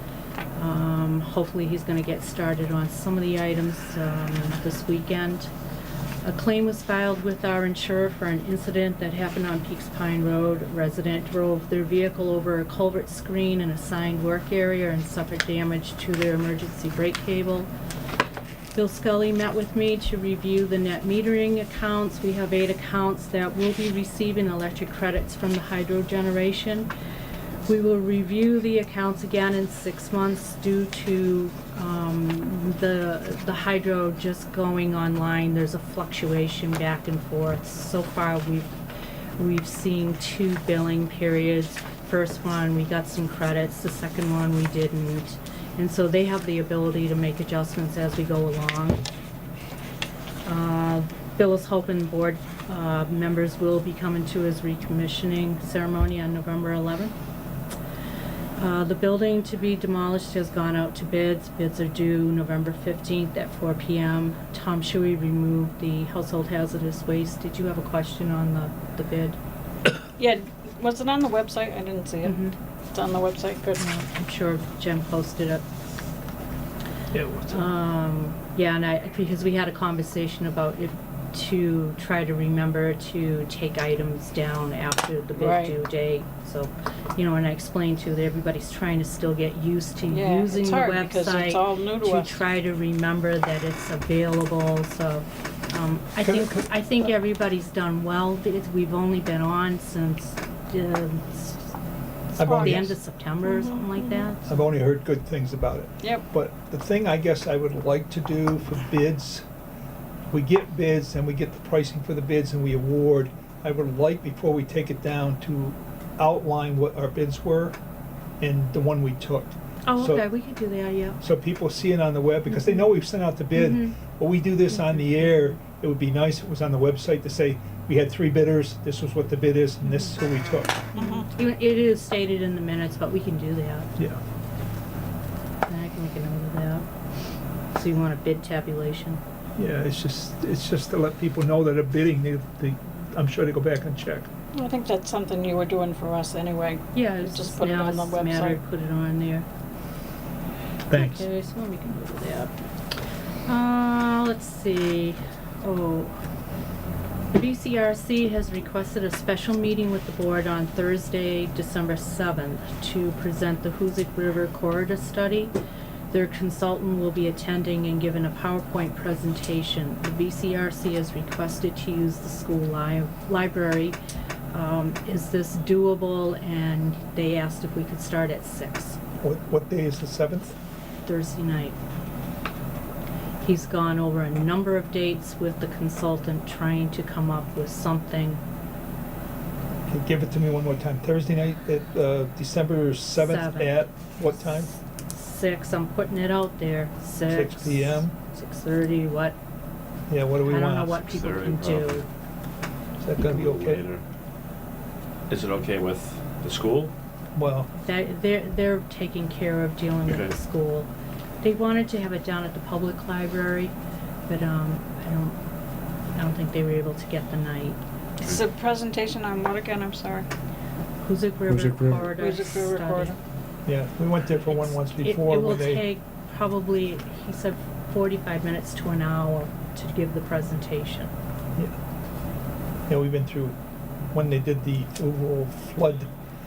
Um, Hopefully, he's going to get started on some of the items um, this weekend. A claim was filed with our insurer for an incident that happened on Peaks Pine Road. A Resident drove their vehicle over a culvert screen in a signed work area and suffered damage to their emergency brake cable. Bill Scully met with me to review the net metering accounts. We have eight accounts that will be receiving electric credits from the hydro generation. We will review the accounts again in six months due to um, the the hydro just going online. There's a fluctuation back and forth. So far, we've We've seen two billing periods. First one, we got some credits, the second one, we didn't. And so they have the ability to make adjustments as we go along. Uh, Bill is hoping board uh, members will be coming to his recommissioning ceremony on November 11th. Uh, The building to be demolished has gone out to bids. Bids are due November 15th at 4 PM. Tom Shuey removed the household hazardous waste. Did you have a question on the the bid? Yeah, was it on the website? I didn't see it. Mhm. It's on the website, good. No, I'm sure Jim posted it. Yeah, what's up? Um, Yeah, and I, because we had a conversation about if to try to remember to take items down after the bid Right. due date. So, you know, and I explained to that everybody's trying to still get used to Yeah, using it's the hard because website it's all new to to us. try to remember that it's available, so, um, I Can I- uh, think, can- I think everybody's done well. It's- We've only been on since, uh, s- I've only- the end of September or Mm-hmm. something like that. I've only heard good things about it. Yep, But the thing I guess I would like to do for bids, we get bids and we get the pricing for the bids and we award. I would like, before we take it down, to outline what our bids were and the one we took. Oh, So- okay, we could do that, yeah. So people see it on the web, because they know we've sent out the Mhm. bid, but we do this on the Mm-hmm. air. It would be nice if it was on the website to say, we had three bidders, this was what the bid is, and this is who we took. Mm-hmm. You- Mm-hmm. It is stated in the minutes, but we can do that. Yeah. And I can make a note of that. So you want a bid tabulation? Yeah, it's just, it's just to let people know that they're bidding, they, they, I'm sure they go back and check. I think that's something you were doing for us anyway. Yeah, You it's Just just put it now on it's the just a matter website. of put it on there. Thanks. Okay, so we can do that. Uh, let's see, oh. The BCRC has requested a special meeting with the board on Thursday, December seventh, to present the Hoosic River Corridor Study. Their consultant will be attending and giving a PowerPoint presentation. The BCRC has requested to use the school li- library. Um, is this doable? And they asked if we could start at six. What, what day is the seventh? Thursday night. He's gone over a number of dates with the consultant trying to come up with something. Give it to me one more time, Thursday night, at, uh, December seventh Seven. at what time? Six, I'm putting it out there, six. 6 p.m.? Six thirty, what, Yeah, what I do we don't want? know what people can 6:30, do. Is that gonna be okay? Later. Is it okay with the school? Well, That, they're, they're taking care of dealing with Okay. the school. They wanted to have it down at the public library, but, um, I don't, I don't think they were able to get the night. It's a presentation on what again, I'm sorry? Hoosic River Hoosic River. Corridor Music for Study. recorder. yeah, we went there for one It's- once it- before, It where will they, take probably, he said, forty-five minutes to an hour to give the presentation. yeah. Yeah, we've been through, when they did the overall flood,